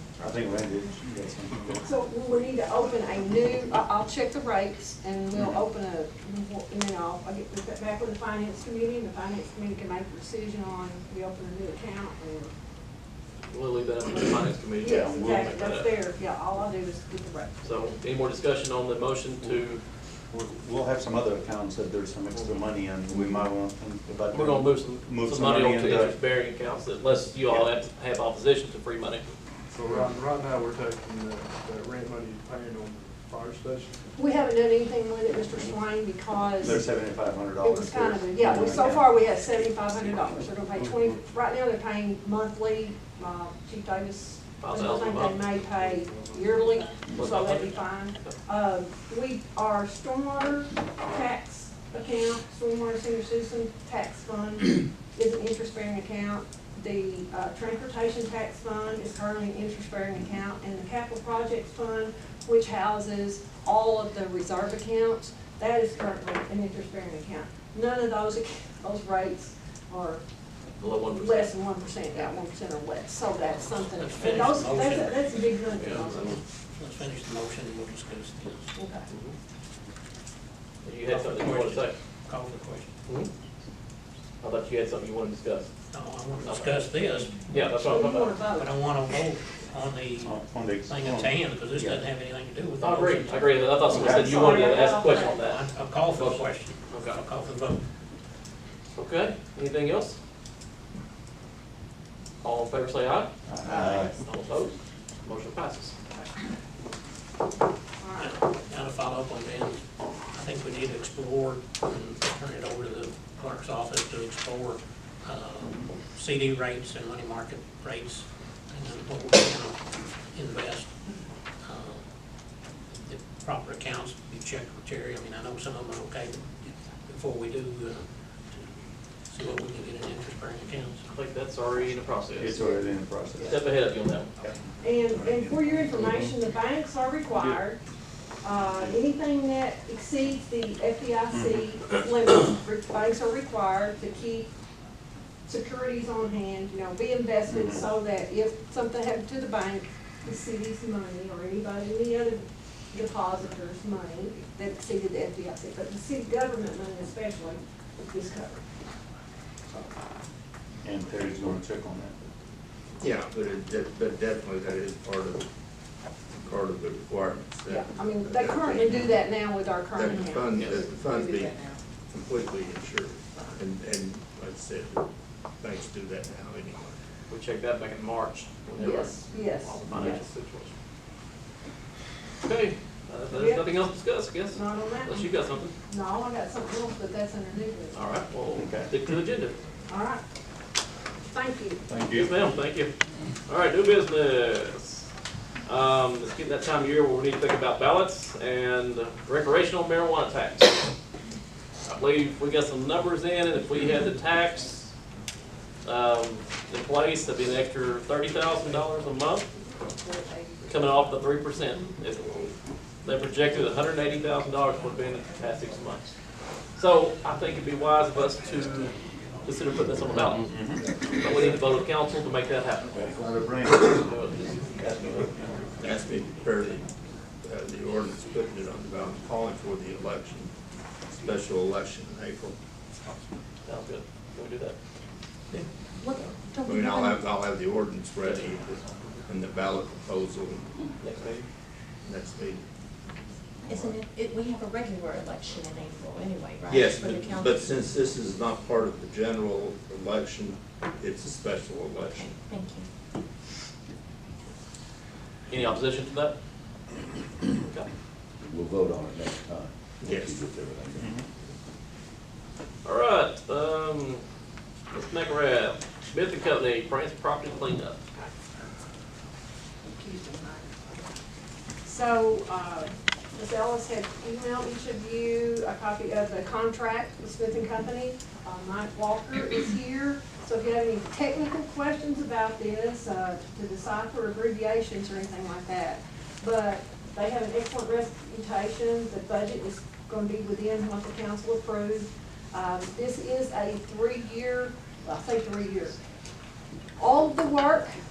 I think Randy, you got something. So we need to open a new, I- I'll check the rates and Mm-hmm. we'll open a, and then I'll, I'll get with that back with the finance committee and the finance committee can make a decision on, we open a new account and. We'll leave that up to the finance committee. Yes, We'll exactly, make that that's up. there, yeah, all I'll do is get the rates. So any more discussion on the motion to, We'll- We'll have some other accounts that there's some extra money in, we might want to think about. we're gonna move some, Move some some money money onto into- interest bearing accounts unless you all have, have opposition to free money. So right, right now, we're taking the, the rent money paying on the fire station. We haven't done anything with it, Mr. Swain, because There's it seventy-five hundred dollars. was kind of, a yeah, we- so far we had seventy-five hundred dollars, they're gonna pay twenty, Mm-hmm. right now they're paying monthly, uh, Chief Davis. Five thousand a month. I think they may pay yearly, so that'd be fine. Um, we, our stormwater tax account, stormwater senior citizen tax fund is an interest-bearing account. The, uh, transportation tax fund is currently an interest-bearing account, and the capital projects fund, which houses all of the reserve accounts, that is currently an interest-bearing account. None of those, ac- those rates are Below one percent. less than one percent, yeah, one percent or less, so that's something, and those, that's, a- that's a big number. Yeah. Let's finish the motion and we'll discuss this. Okay. Mm-hmm. You had something you wanted to say? Mm-hmm. Call the question. I thought you had something you wanted to discuss. No, I want to discuss this, Yeah, that's what So I'm you talking wanna about. vote? but I want to vote on the Oh, On the. thing at hand because this doesn't have anything to do with. the Oh. I agree, motion. I agree. I thought someone said you wanted to ask a question on that. I- I'll call for the question. Okay. I'll call for the vote. Okay, anything else? All in favor say aye. Aye. All opposed? Motion passes. All right. Now to follow up on that, I think we need to explore and turn it over to the clerk's office to explore uh, CD rates and money market rates and then what we're gonna invest. uh, The proper accounts, you check with Terry, I mean, I know some of them are okay, but before we do, uh, see what we can get in interest bearing accounts. I think that's already in the It's process. already in the process. Step ahead of you on that one. And, and for your information, the banks are required, uh, anything that exceeds the FDIC limit, re- banks are required to keep securities on hand, you know, be invested Mhm. so that if something happened to the bank, the city's money or anybody, any other depositor's money that exceeded the FDIC, but the city government money especially is covered. And Terry's gonna check on that. Yeah, but it, de- but definitely that is part of, part of the requirements. that- Yeah, I mean, they currently do that now with our current That account. the fund, Yes. that the fund They do be that now. completely insured, and, and like I said, banks do that now anyway. We checked that back in March. whenever Yes, yes, All the financial yes. situation. Okay, uh, Yeah. there's nothing else to discuss, I guess, Not on that unless one. you've got something. No, I got something else, but that's under new business. All right, well, Okay. stick to the agenda. All right. Thank you. Thank Yes, ma'am, thank you. All right, new business. Um, it's getting that time of year where we need to think about ballots and recreational marijuana tax. I believe we got some numbers in, and if we had the tax, um, in place, that'd be an extra thirty thousand dollars a month, coming off the three percent. They projected hundred and eighty thousand dollars for being in the past six months. So I think it'd be wise of us to consider putting this on the ballot. But we need to vote of council to make that happen. That's me, barely, uh, the ordinance putting it on the ballot, calling for the election, special election in April. Sounds good. Can we do that? I mean, I'll have, I'll have the ordinance ready and the ballot proposal Next meeting? next meeting. Isn't it, it, we have a regular election in April anyway, right? Yes, For the but- council. but since this is not part of the general election, it's a special election. Thank you. Any opposition to that? Okay. We'll vote on it next time. once you Yes. get everything. Mm-hmm. All right, um, Ms. McRae, Smith and Company, France Property Cleanup. So, uh, Ms. Ellis had emailed each of you a copy of the contract with Smith and Company. Uh, Mike Walker is here, so if you have any technical questions about this, uh, to decipher abbreviations or anything like that. But they have an excellent reputation, the budget is gonna be within what the council approved. Um, this is a three-year, well, I say three years. All of the work,